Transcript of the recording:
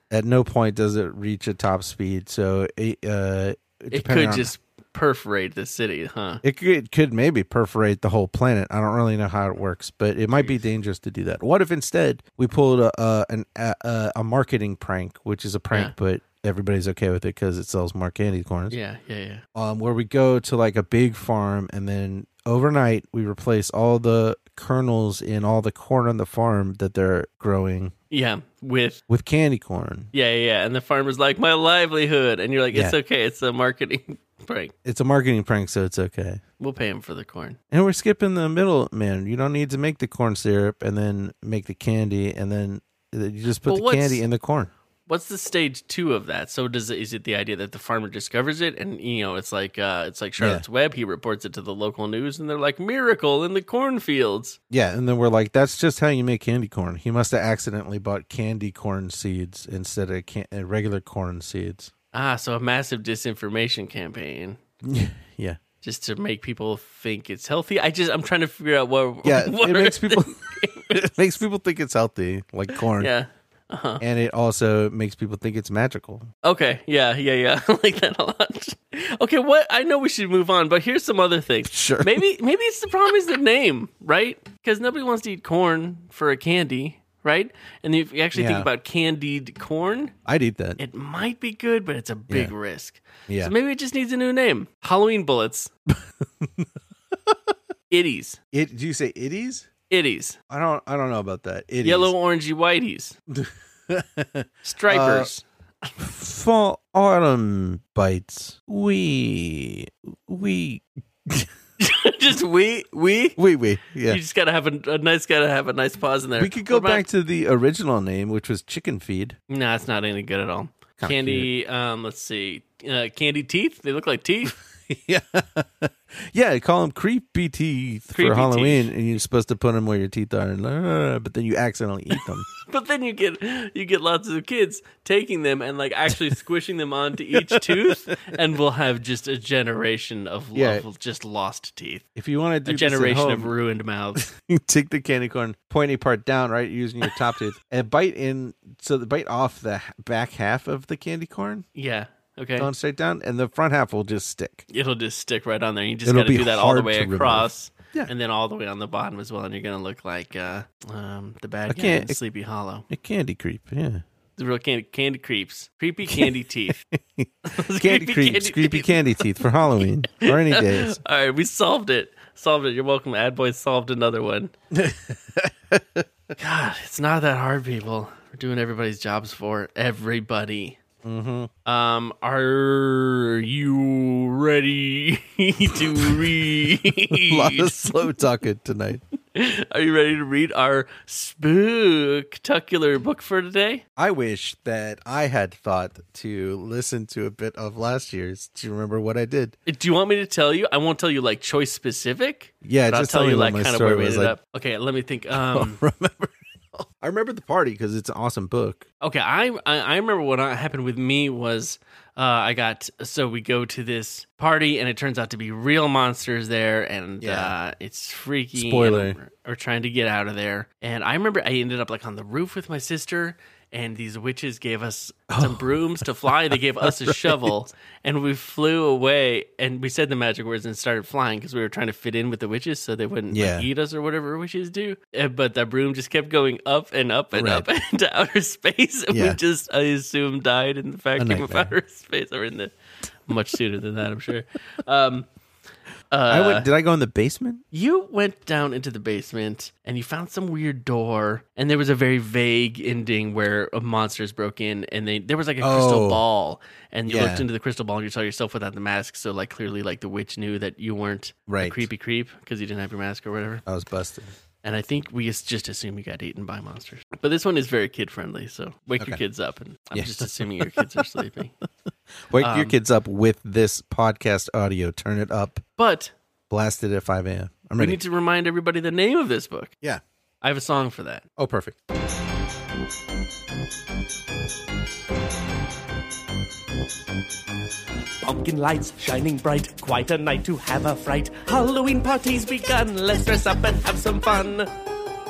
At no point does it reach a top speed. So it, uh, It depending could on- just perforate the city, huh? It could, it could maybe perforate the whole planet. I don't really know how it works, but it might be dangerous to do that. What if instead we pulled a a, an, a, a- a marketing prank, which is a prank, Yeah. but everybody's okay with it because it sells more candy corns. Yeah, yeah, yeah. Um, where we go to like a big farm, and then overnight we replace all the kernels in all the corn on the farm that they're growing Yeah, with with candy corn. yeah, yeah, yeah. And the farmer's like, my livelihood, and you're like, it's Yeah. okay, it's a marketing prank. It's a marketing prank, so it's okay. We'll pay him for the corn. And we're skipping the middle, man. You don't need to make the corn syrup and then make the candy and then you just put But the what's- candy in the corn. What's the stage two of that? So does it, is it the idea that the farmer discovers it, and you know, it's like uh, it's like Charlotte's Web. He reports it to the local news, and they're like, miracle in the cornfields. Yeah, and then we're like, that's just how you make candy corn. He must have accidentally bought candy corn seeds instead of can- uh, regular corn seeds. Ah, so a massive disinformation campaign. yeah. Just to make people think it's healthy. I just I'm trying to figure out what. Yeah, what it makes are- people it makes people think it's healthy, like corn. Yeah. And it also makes people think it's magical. Okay. Yeah. Yeah. Yeah. I like that a lot. Okay. What I know we should move on, but here's some other things. Sure. Maybe maybe it's the problem is the name, right? Because nobody wants to eat corn for a candy, right? And if you actually think Yeah. about candied corn, I'd eat that. it might be good, but it's a big Yeah. risk. Yeah. So maybe it just needs a new name. Halloween bullets. Itties. It, do you say itties? Itties. I don't I don't know about that. Itties. Yellow, orangey, whiteys. Uh, Stripers. fall autumn bites. We we just we we. we we yeah. You just gotta have a, a nice gotta have a nice pause in there. We could go What about- back to the original name, which was chicken feed. No, it's not any good at all. Kinda candy, um, let's see, uh, candy teeth. They look like teeth. yeah, yeah. Call them creepy teeth Creepy for Halloween, and you're supposed to put them where your teeth are, and, uh, but then you accidentally eat them. but then you get you get lots of kids taking them and like actually squishing them onto each tooth, and we'll have just a generation of, Yeah. of just lost teeth, if you want to do a this at generation of home, ruined mouths. you take the candy corn pointy part down, right, using your top tooth, and bite in. So the bite off the h- back half of the candy corn, yeah. Okay. going straight down, and the front half will just stick. It'll just stick right on there. You just It'll got to be do that all the hard way to remove. across. Yeah. And then all the way on the bottom as well, and you're gonna look like uh, um, the bad guy in can't- Sleepy Hollow. A candy creep, yeah. The real candy, candy creeps, creepy candy teeth. Those Candy creepy creeps, creepy teeth. candy teeth for Halloween or any days. All right, we solved it. Solved it. You're welcome. Ad Boy solved another one. God, it's not that hard, people. We're doing everybody's jobs for everybody. Mm-hmm. Um, are you ready to A lot read? of slow talking tonight. are you ready to read our spooktacular book for today? I wish that I had thought to listen to a bit of last year's. Do you remember what I did? Do you want me to tell you? I won't tell you like choice specific. Yeah, but I'll just tell tell you me what like my kind of story where we was, ended like- Oh. up. Okay, let me think. Um, Remember? I remember the party because it's an awesome book. Okay, I I I remember what happened with me was uh, I got so we go to this party and it turns out to be real monsters there and uh, Yeah. it's freaky. Spoiler. and we're- We're trying to get out of there, and I remember I ended up like on the roof with my sister. And these witches gave us Oh. some brooms to fly. They gave us a shovel, and we flew away. And we said the magic words and started flying because we were trying to fit in with the witches, so they wouldn't like, Yeah. eat us or whatever witches do. Uh, But the broom just kept going up and up and Right. up into outer space, and we Yeah. just, I assume, died in the vacuum of nightmare. outer space, or in the much sooner than that, I'm sure. Um, uh, I went. Did I go in the basement? you went down into the basement and you found some weird door, and there was a very vague ending where uh, monsters broke in, and they there was like a crystal Oh. ball, and you Yeah. looked into the crystal ball and you saw yourself without the mask, so like clearly, like the witch knew that you weren't a Right. creepy creep because you didn't have your mask or whatever. I was busted. And I think we just just assume you got eaten by monsters. But this one is very kid friendly, so wake your kids up. And I'm Yeah. just assuming your kids are sleeping. Wake your Um, kids up with this podcast audio. Turn it up. But Blast it at 5 a.m. I'm we ready. need to remind everybody the name of this book. yeah. I have a song for that. Oh, perfect. Pumpkin lights shining bright, quite a night to have a fright. Halloween party's begun, let's dress up and have some fun.